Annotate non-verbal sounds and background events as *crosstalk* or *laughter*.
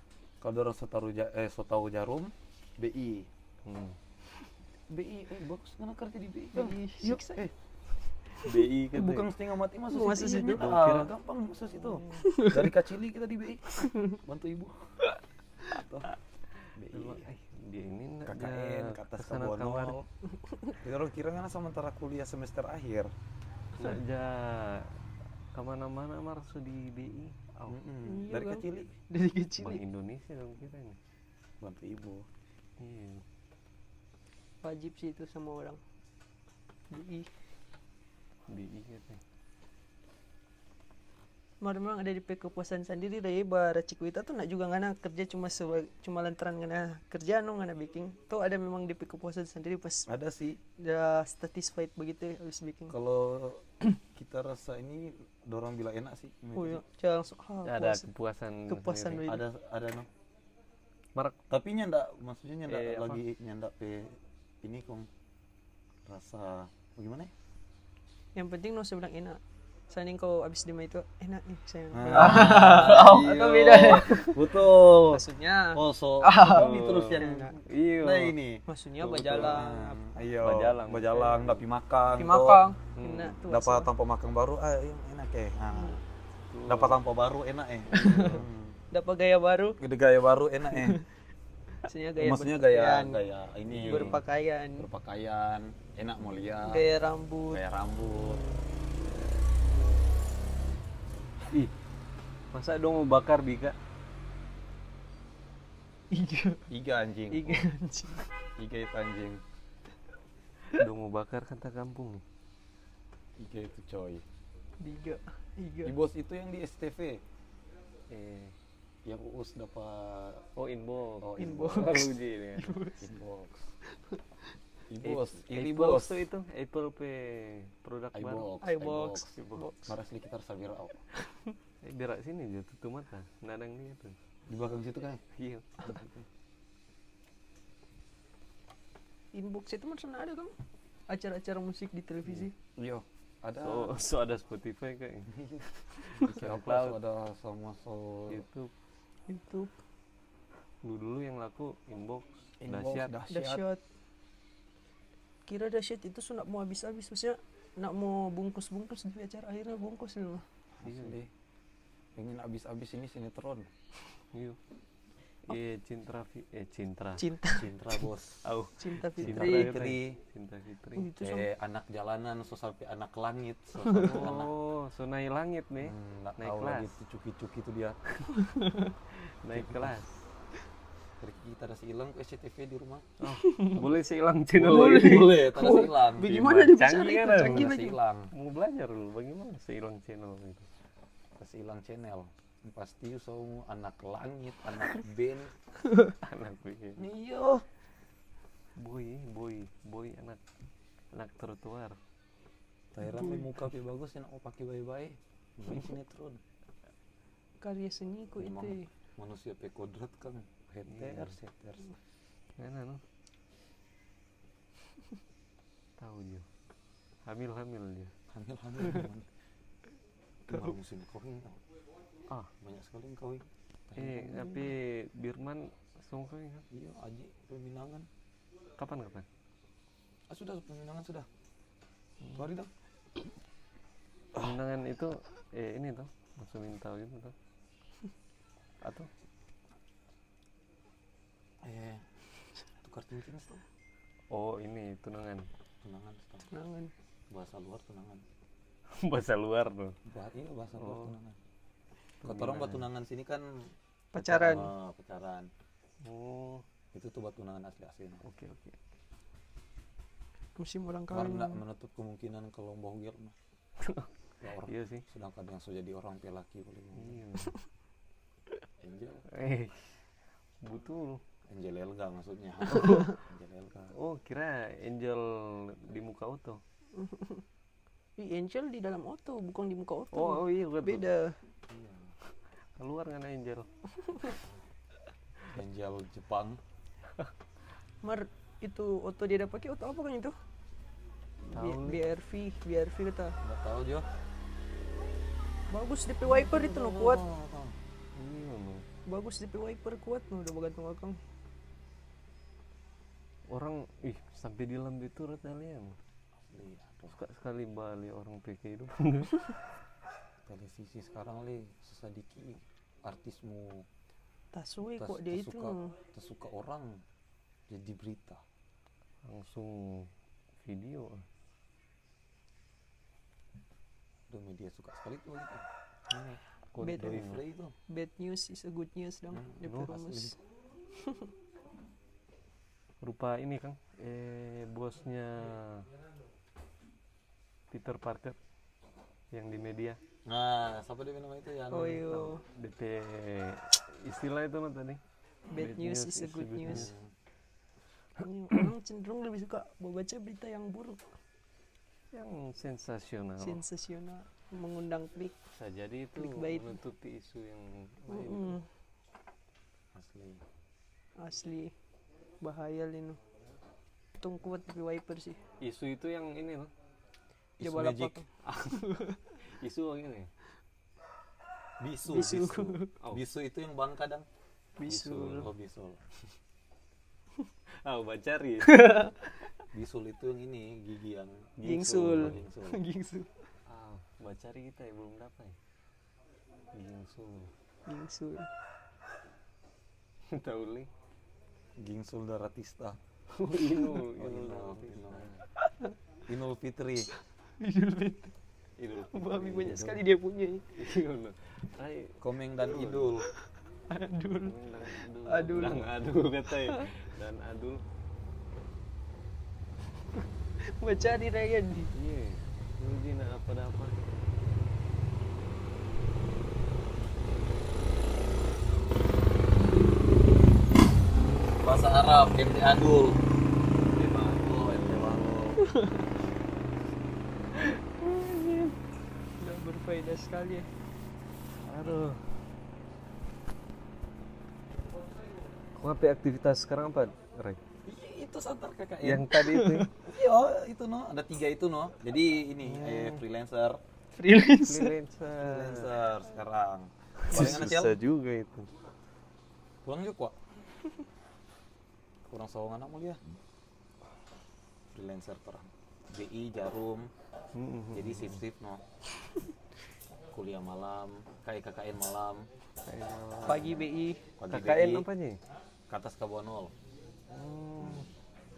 Kalau dorong setahu ja- eh setahu jarum, BI. Hmm. BI, eh bagus karena kerja di BI. Jadi siksa Eh, BI kan. bukan setengah mati masuk Masuk situ. iya, situ. Nyata. Gua kira- gampang masuk situ. Oh, iya. Dari kacili kita di *laughs* BI. Bantu ibu. Tuh. BI. Iya. eh, Dia ini nak KKN, ja- kata pesanan kamar. *laughs* Sabono. Kita orang kira kan sementara kuliah semester akhir. Nak ja kemana-mana marsu di BI. Oh, Mm-mm. Iya, Dari Bang. kacili dari kecil ya. Bank nih. Indonesia dong kita ini. bantu ibu. Iya. wajib sih itu sama orang jadi BI katanya. Memang ada di kepuasan sendiri dari baracik kita tuh nak juga ngana kerja cuma sebagai cuma lantaran ngana kerja no ngana baking tuh ada memang di kepuasan sendiri pas Ada sih udah satisfied begitu ya, habis baking kalau kita rasa ini dorong bila enak Gitu sih. oh iya Jangan langsung ah, Ada puas. kepuasan. kepuasan sendiri. begitu. Ada ada no. Merek tapi nyandak maksudnya nyandak Eh, apa? lagi nyandak pe ini kong rasa bagaimana ya? yang penting no saya bilang enak Sanding kau abis dima itu enak nih sayang Ah. *laughs* atau beda betul maksudnya oh so kami terus yang Iya. nah ini maksudnya bajalan Hmm, ayo Bajalang. bajalang dapat makan pimakang Hmm. enak tuh dapat asal. tanpa makan baru ah iya, enak eh nah. Hmm. dapat tanpa baru enak eh Hmm. dapat gaya baru gede gaya baru enak eh maksudnya gaya maksudnya gaya berpakaian, gaya Iya. ini berpakaian berpakaian enak mau lihat gaya Hmm. rambut gaya rambut Ih. Masa dong mau bakar Bika? iga iga anjing iga Iya. anjing iga itu anjing Dong mau bakar kata kampung. Iga itu coy. iga iga Di bos itu yang di STV Eh. yang Uus dapat Oh inbox. Oh, Inbox. Lalu di ini kan. *laughs* inbox. Ibos, Eh, ini Inbox bos. tuh itu Apple Pay produk iBox, baru. iBox. Inbox. Marah sedikit harus sabir au. Eh, berak sini aja tutup mata. Nadang dia tuh. Di belakang situ kan. Iya. inbox itu macam ada kamu acara-acara musik di televisi Iya. Ada *laughs* So, so ada Spotify kayak. cloud SoundCloud, ada sama so YouTube. Iya. itu Dulu dulu yang laku inbox, Inbox, dahsyat. dahsyat kira dahsyat itu so nak mau habis-habis maksudnya nak mau bungkus-bungkus di acara akhirnya bungkus dulu Asli. Pengen abis-abis ini sinetron. Iya. Oke, Cintra Fi- eh Cintra. Cinta. Cintra bos. Au. Cinta Cinta Fitri. Fitri. Cinta Fitri. Oh, itu sama. eh anak jalanan so sampai anak langit so sampai anak Oh, sunai langit nih. Hmm, nggak Naik tahu lagi kelas. tuh cuki-cuki tuh dia Naik kelas. Riki tadi si hilang ke SCTV di rumah Oh, *laughs* boleh sih hilang channel ini. boleh tadi si hilang Bagaimana dia bisa Canggih kan, naik ke Bang? canggih tadi si lagi? hilang Mau belajar dulu bagaimana sih hilang channel gitu? itu. tadi si hilang channel pasti so anak langit anak band Anak gue. iyo Boy, boy, boy anak anak trotoar. Terakhir muka pi bagus yang mau pakai bye-bye Main sinetron Karya seniku itu. Memang. manusia pe kodrat kan haters haters Mana no? *laughs* Tahu dia. Hamil-hamil dia. hamil hamil *laughs* memang. Cuma musim kawin tau. Ah. banyak sekali yang kawin Eh, tapi Birman sungkai kan? iya aji peminangan Kapan kapan? ah sudah peminangan sudah dua hari dah Pemenangan itu eh ini tuh langsung minta gitu *laughs* tuh. Atau eh tukar cincin tuh oh ini tunangan *laughs* tunangan setahun. Nangan. bahasa luar tunangan bahasa luar tuh. bah iya bahasa luar Oh. tunangan kata orang buat tunangan sini kan Pacaran. eh, pacaran Oh itu tuh buat tunangan asli asli oke oke. Musim orang kawin. karena menutup kemungkinan kalau mbah gil mah Ya, orang Iya *laughs* sih. sedangkan yang sudah jadi orang pelaki boleh Iya. angel eh butuh. angel elga *laughs* maksudnya angel elga Oh kira Angel di muka auto. Ih, Angel di dalam auto, bukan di muka auto. Oh, oh iya betul. Beda. Keluar kan Angel. angel Jepang Mer, itu auto dia ada pakai auto apa kan itu? B- BRV, BRV kata. nggak tahu Jo Bagus DP wiper itu no kuat. Oh. Iya loh. Bagus DP wiper kuat no udah gantung akang. Orang ih sampai di lambe itu retalian. Asli, aduh Suka sekali Bali orang PK itu. *laughs* televisi sekarang li sesadiki artismu Tasui Tas- kok dia itu. tersuka, tersuka orang jadi berita Langsung video. udah media suka sekali tuh gitu. Kode Beda. dari Frey itu Bad news is a good news dong. Hmm, DP no, rumus. rupa ini kang eh bosnya Peter Parker yang di media nah siapa dia nama itu ya Oh iyo. DP istilah itu mah tadi Bad news is a good news. Ini Orang cenderung lebih suka membaca berita yang buruk, yang Oh. sensasional sensasional, mengundang klik. bisa jadi itu Clickbait. menutupi isu yang lain Mm-mm. asli Asli bahaya lino. Tung kuat DP wiper sih. isu itu yang ini loh Isu Coba magic. lapor. isu yang ini bisu Bisu. *laughs* bisu Oh. bisu itu yang bang kadang Bisul. oh bisul ah bacari bisul itu yang ini gigi yang Gingsul. *laughs* Gingsul. *laughs* Gingsul. ah bacari kita ya belum dapat ya Gingsul *laughs* Gingsul. *laughs* tahu li gingsul daratista iya. Inul oh, Inul Inul Inul *laughs* Inul Fitri Inul Babi banyak sekali dia punya. Inul Rai Komeng dan Idul Aduh. adul Adul. dan adul katanya ya. dan adul Baca di Ryan. iya rugi nak apa apa bahasa Arab MT Adul MT Mango MT Mango Udah berfaedah sekali ya. aduh kau apa aktivitas sekarang apa Rai itu santar KKN yang tadi *laughs* itu iya itu no ada tiga itu no jadi ini eh, freelancer Freelance. freelancer freelancer sekarang paling anak susah juga itu pulang juga kok kurang sawang anak mulia Hmm. freelancer terang BI Jarum Hmm. jadi shift shift no kuliah malam kayak KKN malam pagi E. BI Pagi KKN DI, apa nih? Katas Kabonol.